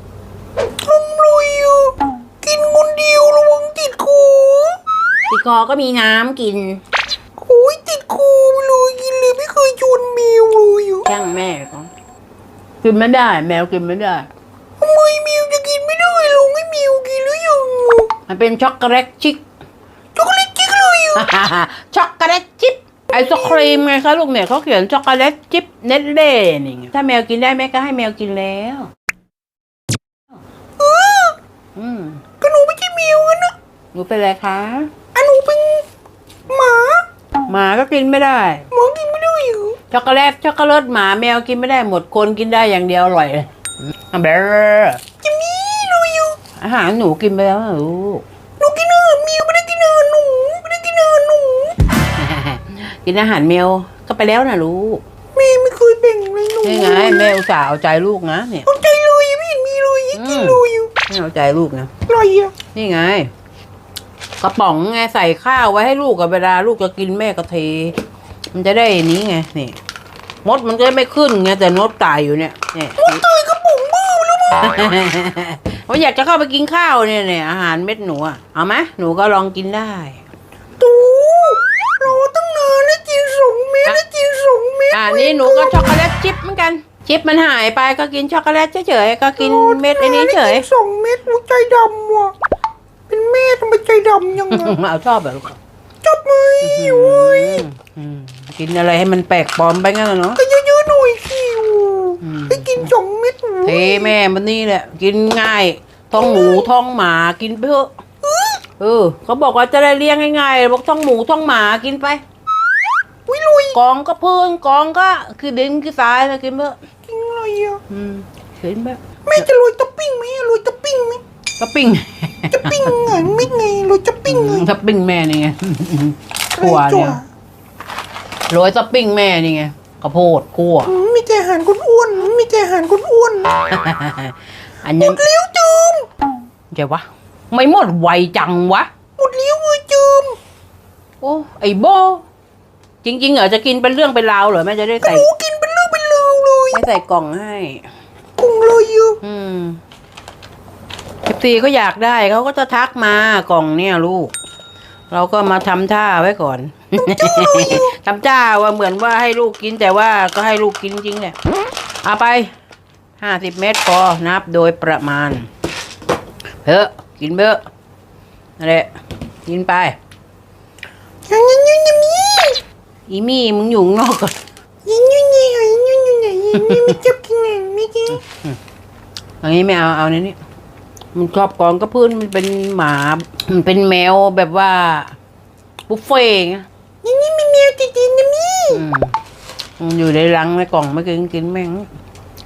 ทำไรอะกินคนเดียวระวังติดคอติดคอก็มีน้ำกินโอ้ยติดคอไปเลยกินเลยไม่เคยชวนแมวเลยอะช่างแม่ก็กินไม่ได้ แมวกินไม่ได้ทำไมแมวจะกินไม่ได้ลงให้แมวกินหรือยังอะมันเป็นช็อกโกแลตชิคช็อกโกแลตจิ๊กเลยอะช็อกโกแลตชิป ไอศครีมไงคะลูกเนี่ยเขาเขียนช็อกโกแลตชิปเนตเล่นี่ไงถ้าแมวกินได้แม่ก็ให้แมวกินแล้วเอออืมก็หนูไม่ใช่แมวกันนะหนูเป็นอะไรคะอันหนูเป็นหมาหมาก็กินไม่ได้หมากินไม่ได้เหรอช็อกโกแลตช็อกโกแลตหมาแมวกินไม่ได้หมดคนกินได้อย่างเดียวอร่อยเลยอะเบรอจะมีเลยอะอาหารหนูกินไปแล้วเหรอลูก กินอาหารแมวก็ไปแล้วนะลูกแม่ไม่เคยแบ่งเลยหนูนี่ไงแม่อุตส่าห์เอาใจลูกนะเนี่ยเอาใจเลยไม่เห็นมีเลยยังกินเลยอะแม่เอาใจลูกนะอะไรอะนี่ไงกระป๋องไงใส่ข้าวไว้ให้ลูกกับเวลาลูกจะกินแม่ก็เท มันจะได้นี้ไงนี่มดมันก็ไม่ขึ้นไงแต่นดตายอยู่เนี่ยเนี่ยตายกระป๋องเบ้าแล้วมั้งเขาอยากจะเข้าไปกินข้าวเนี่ยเนี่ยอาหารเม็ดหนูอะเอาไหมหนูก็ลองกินได้ ตูรอตั้งนานแล้วกินสองเม็ดแล้วกินสองเม็ด อ่า นี่หนูก็ช็อกโกแลตชิปเหมือนกัน ชิปมันหายไปก็กินช็อกโกแลตเฉยๆก็กินเม็ดไอ้นี้เฉยกินสองเม็ดหัวใจดำว่ะเป็นแม่ทำไมใจดำยังไงเอาชอบแบบลูกจับไหมโอ้ยอืมกินอะไรให้มันแปลกปลอมไปงั้นเหรอเนาะก็เยอะๆหน่อยสิวอืมให้กินสองเม็ดโอ้ยเทแม่มันนี่แหละ กินง่ายท้องหมูท้องหมากินไปเถอะเออเขาบอกว่าจะได้เลี้ยงง่ายๆบอกท้องหมูท้องหมากินไป อุ้ยลุยกองก็พื้นกองก็คือดินคือทรายนะกินไปเถอะกินอะไรอะอืมกินไปแม่จะโรยท็อปปิ้งไหมโรยท็อปปิ้งไหมก็ปิ้งจะปิ้งไงไม่ไงโรยท็อปปิ้งไงถ้าปิ้งแม่นี่ไงขั่วเนี่ย โรยซับปิ้งแม่นี่ไงข้าวโพดคั่ว อืมมีแต่อาหารคนอ้วนมีแต่อาหารคนอ้วนอันหมยังดเลี้ยวจืมเดี๋ยววะไม่หมดไวจังวะ หมดเลี้ยวเลยจืมโอ้ไอ้โบ จริงๆเหรอจะกินเป็นเรื่องเป็นราวเหรอแม่จะได้ก็ใส่หนูกินเป็นเรื่องเป็นราวเลยไม่ใส่กล่องให้กุ้งเลยอะอืมสิบตีก็อยากได้เขาก็จะทักมากล่องเนี่ยลูก เราก็มาทำท่าไว้ก่อนทำท่าว่าเหมือนว่าให้ลูกกินแต่ว่าก็ให้ลูกกินจริงแหละเอาไปห้าสิบเมตรพอนับโดยประมาณเฮ้อะกินเบอะนั่นแหละกินไปยังยังยังยังมี อีมี่มึงอยู่ข้างนอกก่อนยังยังยังยังยังยังยังไม่จับกินไงไม่กินอันนี้ไม่เอาเอาในนี้มันชอบกองก็พื้นมันเป็นหมามันเป็นแมวแบบว่าบุฟเฟ่ต์ไงยังนี่มีแมวติดดินนะมีอืมมันอยู่ในรังในกล่องไม่กินกินแม่ง